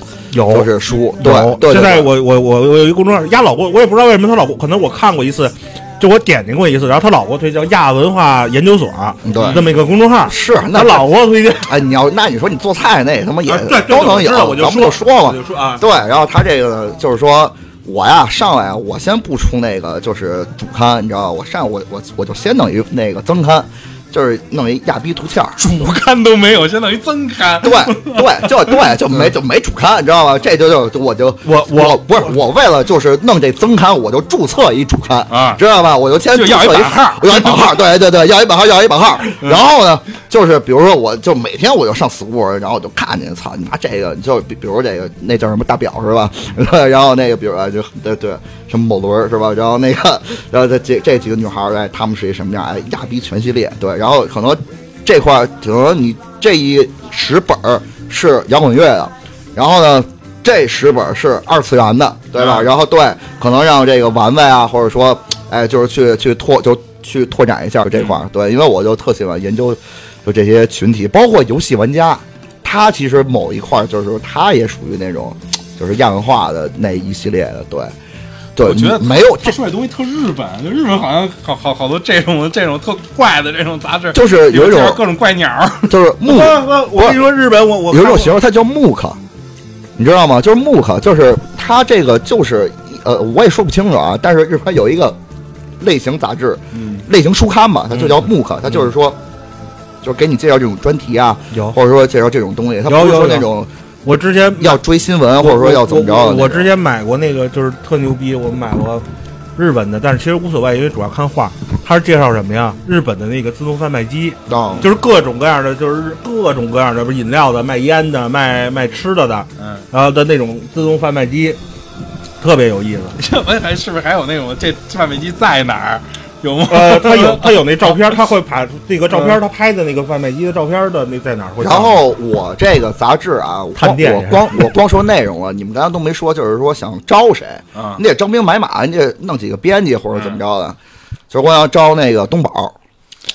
有就是书。对哦有对，对现在对我我我我有一公众号，丫老郭，我也不知道为什么她老郭，可能我看过一次，就我点进过一次，然后她老郭推荐亚文化研究所，嗯对这么一个公众号，是 那她老郭推荐，哎，你要那你说你做菜那他妈 也啊对对都能有我知道，我就咱们就说说嘛我，就说啊，对，然后他这个就是说，我呀上来啊我先不出那个就是主刊，你知道吧？我上来我我我就先弄一那个增刊，就是弄一亚逼图片儿。主刊都没有，先等于增刊。 对对，就对就没就没主刊，你知道吧？这就就就我就嗯我我我不是我为了就是弄这增刊，我就注册一主刊啊知道吧？我就先就注要一册版号我要一版号，对对对，要一版号，要一版号。然后呢，就是比如说，我就每天我就上 school，然后我就看见，操，你妈这个，就比比如这个那叫什么大表是吧？ 然后那个比如啊，就对对，什么某轮儿是吧？然后那个，然后这这这几个女孩儿，哎，她们是一什么样？哎，亚逼全系列，对，然后可能这块儿可能你这一十本儿是摇滚乐的，然后呢，这十本儿是二次元的，对吧？嗯然后对，可能让这个丸子啊，或者说，哎，就是去去拓，就去拓展一下这嗯块儿。对，因为我就特喜欢研究，就这些群体，包括游戏玩家，他其实某一块儿就是他也属于那种，就是亚文化的那一系列的，对。对，我觉得没有他这说这东西特日本，就日本好像好好好多这种这种特怪的这种杂志，就是有一种里边介绍各种怪鸟儿。就是木我我我跟你说，日本我我有一看种过形容，它叫木克，你知道吗？就是木克，就是它这个就是呃，我也说不清楚啊。但是日本有一个类型杂志，嗯类型书刊嘛，它就叫木克，它就是说，就是给你介绍这种专题啊，有或者说介绍这种东西，它不有是有说那有种我之前要追新闻或者说要怎么着我的那我种。我之前买过那个，就是特牛逼，我买过日本的，但是其实无所谓，因为主要看画。它是介绍什么呀？日本的那个自动贩卖机，啊，就是各种各样的，就是各种各样的，不是饮料的、卖烟的、卖卖吃的的，嗯，然后的那种自动贩卖机，特别有意思。 这我还是不是还有那种这这贩卖机在哪儿有吗？ 呃，他有他有那照片，他会把那个照片，他拍的那个贩卖机的照片的那在哪儿会然放？后我这个杂志啊，我探光店我是光我光说内容了，你们刚才都没说，就是说想招谁， 啊你得招兵买马，你得弄几个编辑或者嗯怎么着的。就是我想招那个东宝，